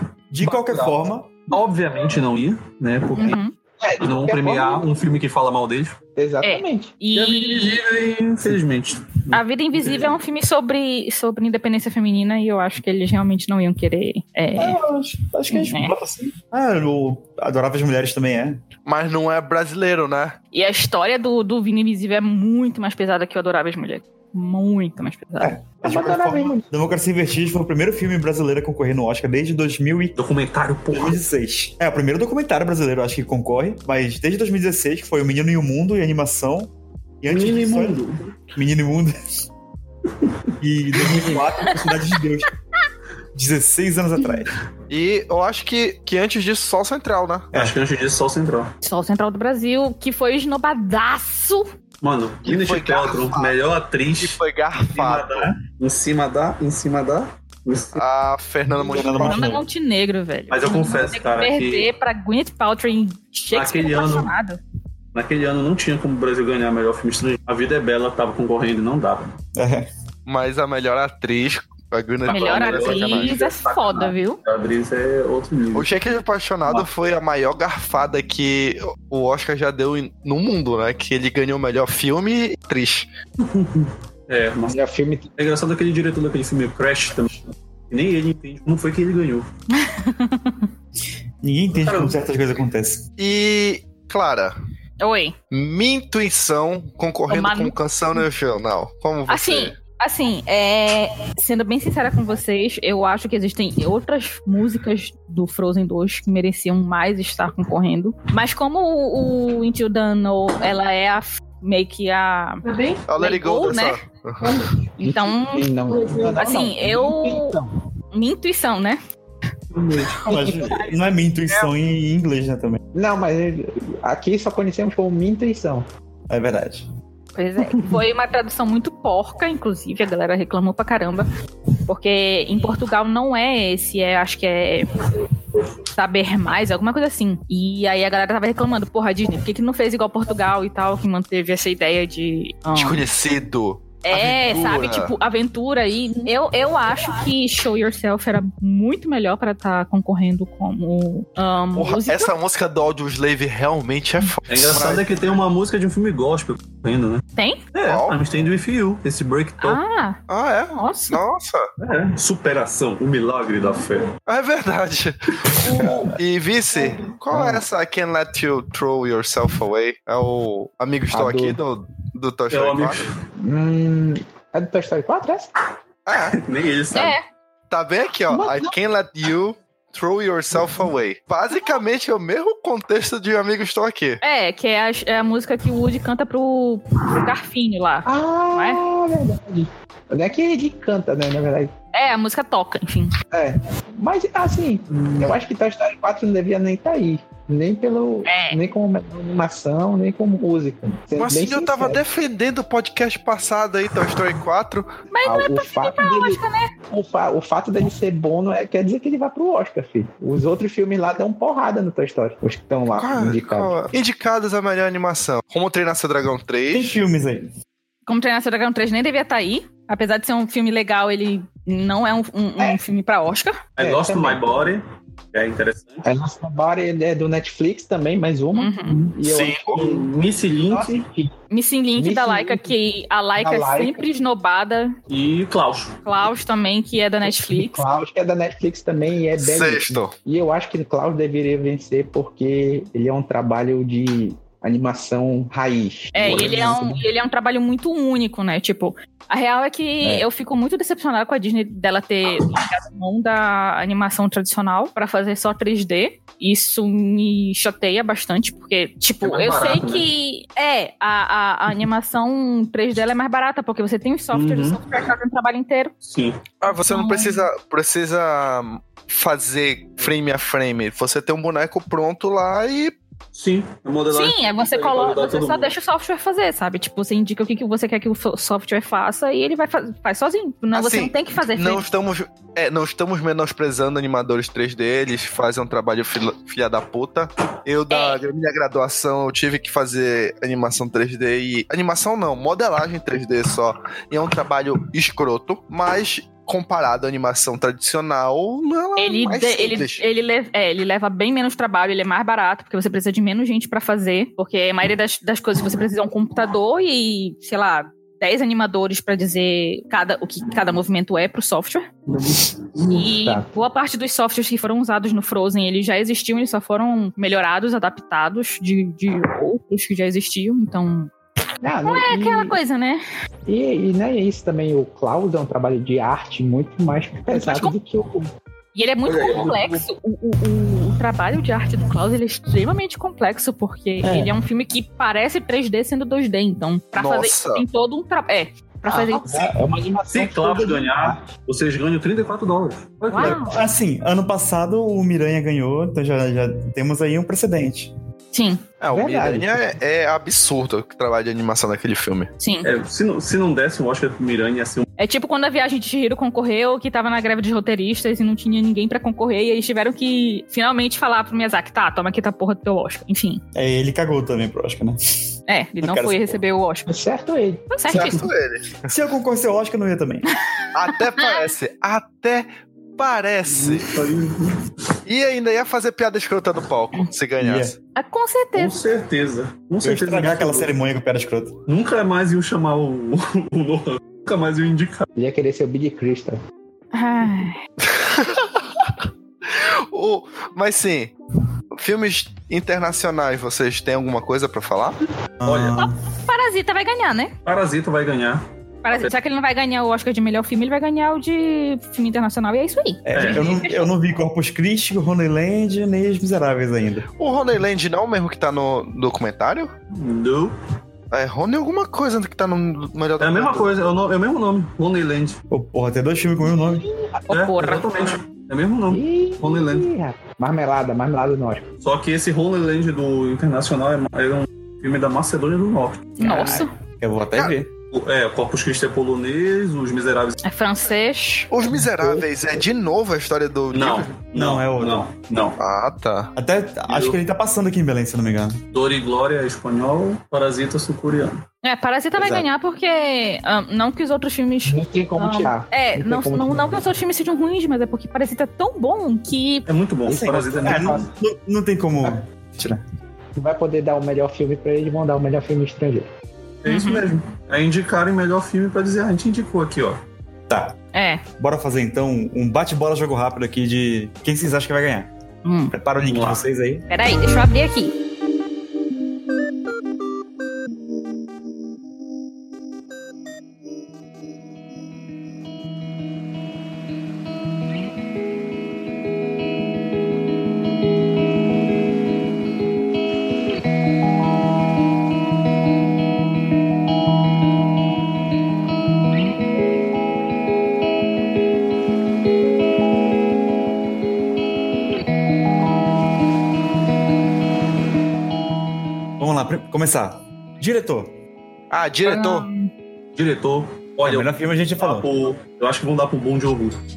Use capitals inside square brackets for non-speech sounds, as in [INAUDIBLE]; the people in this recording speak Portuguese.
De qualquer Não. forma, obviamente não ia, né? Porque Uhum. É, de não vão qualquer premiar forma, um filme que fala mal deles. É, Exatamente. E a Vida E Invisível, infelizmente. A Vida Invisível é um filme sobre, sobre independência feminina e eu acho que eles realmente não iam querer. é, Ah, acho, acho que a gente É. bota assim. Ah, o Adoráveis Mulheres também é. Mas não é brasileiro, né? E a história do, do Vini Invisível é muito mais pesada que o Adoráveis Mulheres. Muito mais pesada. Tá Mas, de qualquer forma, Democracia em Vertigem foi o primeiro filme brasileiro a concorrer no Oscar desde 2000 e Documentário, porra. 2016. É, o primeiro documentário brasileiro, acho que concorre, mas desde 2016, que foi O Menino e o Mundo e Animação. E antes Menino e disso, Mundo. Menino e Mundo. [LAUGHS] e 2004, por Cidade de Deus. 16 anos atrás. E eu acho que, que antes disso, só o Central, né? É. Acho que antes disso, só o Central. Sol Central do Brasil, que foi esnobadaço. Mano, foi Gwyneth Paltrow, garfado. melhor Que atriz. foi Em cima garfado. da, em cima da, em cima da. em cima- A Fernanda Fernanda Montenegro. Fernanda Montenegro. Montenegro, velho. Mas eu confesso, cara, que Perder pra Gwyneth Paltrow em Shakespeare Naquele ano- apaixonado. naquele ano não tinha como o Brasil ganhar melhor filme estrangeiro. A Vida é Bela tava concorrendo e não dava. É. Mas a melhor atriz, a Gwyneth Melhor Paltrow, é sacanagem. atriz é foda, viu? A atriz é outro nível. O Shakespeare Apaixonado foi a maior garfada que o Oscar já deu em- no mundo, né? Que ele ganhou o melhor filme e atriz. É, mas Melhor filme é engraçado aquele diretor daquele filme Crash também. Nem ele entende como foi que ele ganhou. Ninguém entende Cara, como certas coisas acontecem. E, Clara, Oi. minha intuição concorrendo Tomar com no- canção no final. Como você? Assim, assim, é, sendo bem sincera com vocês, eu acho que existem outras músicas do Frozen 2 que mereciam mais estar concorrendo. Mas como o, o Until Dawn, ela é a, meio que a... Tá bem? É o Let It Go, Go, dessa- Então, Sim, não. assim, eu- minha intuição, né? Ah, mas não é minha intuição em em inglês, né, também. Não, mas ele- aqui só conhecemos como minha intuição. É verdade. Pois é, foi uma tradução muito porca, inclusive, a galera reclamou pra caramba. Porque em Portugal não é esse, é, acho que é saber mais, alguma coisa assim. E aí a galera tava reclamando, porra, Disney, por que, que não fez igual Portugal e tal, que manteve essa ideia de. ah, Desconhecido. é, aventura. sabe, tipo, aventura. E eu, eu acho que Show Yourself era muito melhor pra estar concorrendo como ah, Porra, música. essa música do Audio Slave realmente é Hum. foda. É engraçado né? é que tem uma música de um filme gospel correndo, né? Tem? É, Qual? I'm Standing With You, esse break top. Ah, Ah, é? nossa. Nossa, É, superação, o milagre da fé. é [LAUGHS] verdade. e vice, qual Hum. é essa I Can't Let You Throw Yourself Away? É o Amigo Estou A do- Aqui do, do Toy É o Story amigo. 4? Hum, é do Toy Story 4, essa? É, Nem ele sabe. É, tá bem aqui, ó. I Can't Let You Throw Yourself Away. Basicamente é o mesmo contexto de Amigo Estou Aqui. É, que é a, é a música que o Woody canta pro, pro Garfinho lá. Ah, verdade. Não é que ele canta, né, na verdade. É, a música toca, enfim. É. Mas, assim, eu acho que Toy Story 4 não devia nem estar aí. Nem pelo. É. Nem como animação, nem como música. Sendo Mas É bem sim, eu tava sincero. defendendo o podcast passado aí, Toy Story 4. Ah, o, fato dele, o, fa- o fato dele ser bom não é, quer dizer que ele vai pro Oscar, filho. Os outros filmes lá dão porrada no Toy Story. Os que estão lá Qual- é? indicados. qual- indicados a melhor animação. Como treinar seu dragão Tem 3. filmes aí. Como Treinar Seu Dragão 3 nem devia estar aí. Apesar de ser um filme legal, ele não é um, um- um filme pra Oscar. I É, Lost também. My Body, é interessante. A nossa Body é do Netflix também, mais uma. Uhum. E eu Sim. acho que- Missy Nossa, Link enfim, Missing Link Missing da Laika, Link. que a Laika Da é Laika. sempre esnobada. e Klaus. Klaus também, que é da Netflix. Klaus, que é da Netflix também e é bem. Sexto. E eu acho que Klaus deveria vencer porque ele é um trabalho de animação raiz. É, e ele é, um, ele é um trabalho muito único, né? Tipo, a real é que eu fico muito decepcionada com a Disney dela ter largado mão da animação tradicional pra fazer só 3D. Isso me chateia bastante, porque, tipo, É mais eu sei barato, né? que é, a, a, a animação 3D ela é mais barata, porque você tem os softwares, Uhum. o software faz o trabalho inteiro. Sim. Ah, você não Ai. precisa, precisa fazer frame a frame. Você tem um boneco pronto lá e. Sim. A modelagem. Sim, é você consegue coloca, modelar você todo só mundo. deixa o software fazer, sabe? Tipo, você indica o que, que você quer que o so- software faça e ele vai faz, faz sozinho. Não, você Assim, não tem que fazer Não frente. estamos, é, não estamos menosprezando animadores 3D, eles fazem um trabalho fila- filha da puta. Eu, É. da da minha graduação, eu tive que fazer animação 3D e. Animação não, modelagem 3D só. E é um trabalho escroto, mas comparado à animação tradicional, ela é Ele, mais de- ele, simples. ele, le- é, ele leva bem menos trabalho, ele é mais barato, porque você precisa de menos gente pra fazer. Porque a maioria das, das coisas que você precisa é um computador e, sei lá, 10 animadores pra dizer cada, o que cada movimento é pro software. E Tá. boa parte dos softwares que foram usados no Frozen, eles já existiam, eles só foram melhorados, adaptados de, de outros que já existiam. Então, Ah, não é aquela coisa, né? E, e não é isso também. O Klaus é um trabalho de arte muito mais pesado com- do que o. E ele é muito Olha aí. complexo. O, o- o- o trabalho de arte do Klaus ele é extremamente complexo, porque É. ele é um filme que parece 3D sendo 2D. Então, pra fazer Nossa. isso tem todo um trabalho. É, pra fazer isso. É é uma animação. Se Klaus toda de ganhar, vocês ganham 34 dólares. Olha que legal. Uau! Assim, ano passado o Miranha ganhou, então já, já temos aí um precedente. Sim, É, o Verdade. Miranha é, é absurdo o trabalho de animação daquele filme. sim. É, se, não, se não desse o Oscar pro Miranha, ia ser um É tipo quando a viagem de Chihiro concorreu, que tava na greve de roteiristas e não tinha ninguém pra concorrer, e eles tiveram que finalmente falar pro Miyazaki, tá, toma aqui tua porra do teu Oscar. Enfim, É, ele cagou também pro Oscar, [LAUGHS] né? é, ele Eu não quero foi essa receber o arte. Oscar. É Certo ele. Tá certíssimo. [LAUGHS] Certo ele. Se eu concorresse ao Oscar, eu não ia também. Até parece. Até parece. um, E ainda ia fazer piada escrota no palco, se ganhasse. Ah, com Com certeza. certeza. Com Eu ia certeza. um. estragar aquela cerimônia com o Pedra Escroto. Nunca mais iam chamar o, [LAUGHS] o Nolan. Nunca mais iam indicar. Ele ia querer ser o Billy Crystal. Ai, O- mas sim, filmes internacionais, vocês têm alguma coisa pra falar? Olha. Ah, Parasita vai ganhar, né? Parasita vai ganhar. Parasita, já que ele não vai ganhar o Oscar de melhor filme, ele vai ganhar o de filme internacional, e é isso aí. é, eu, não, eu não vi Corpus Christi, Honeyland, nem Os Miseráveis ainda. O Honeyland não é o mesmo que tá no documentário? Não. É Rony alguma coisa que tá no melhor É a mesma documentário. coisa, é o, no- é o mesmo nome. Honeyland. Ô, porra, tem dois filmes com o mesmo nome. Ô, é, porra. Exatamente. É o mesmo nome. Ih, Homeland. ih, rapaz. marmelada, marmelada no Oscar. Só que esse Honeyland do Internacional é, ma- é um filme da Macedônia do Norte. Nossa, Eu vou até ver. O- É, Corpus Christi é polonês, Os Miseráveis... é francês. Os Miseráveis é de novo a história do Não, livro? Não, é outro. Não, não. Ah, tá. Até acho que ele tá passando aqui em Belém, se não me engano. Dor e Glória é espanhol, Parasita sul-coreano. É, Parasita vai Exato. ganhar porque. ah, não que os outros filmes Não tem como Não. tirar. É, Não tem não, como não, tirar. não que os outros filmes sejam ruins, mas é porque Parasita é tão bom que. É muito bom, Sim. Parasita é muito É. É, não, não- não tem como tirar. Tu vai poder dar o melhor filme pra eles, vão dar o melhor filme estrangeiro. É isso mesmo. É indicar o melhor filme pra dizer, ah, a gente indicou aqui, ó. Tá, É. bora fazer então um bate-bola jogo rápido aqui de quem vocês acham que vai ganhar. Hum. Prepara o link de Vamos lá. vocês aí. Peraí, deixa eu abrir aqui. Vamos lá, pre- começar. Diretor. Ah, diretor. Diretor, olha, Olha, o É melhor filme a gente já dá falou. pro- eu acho que vão dar pro Bom Jogo.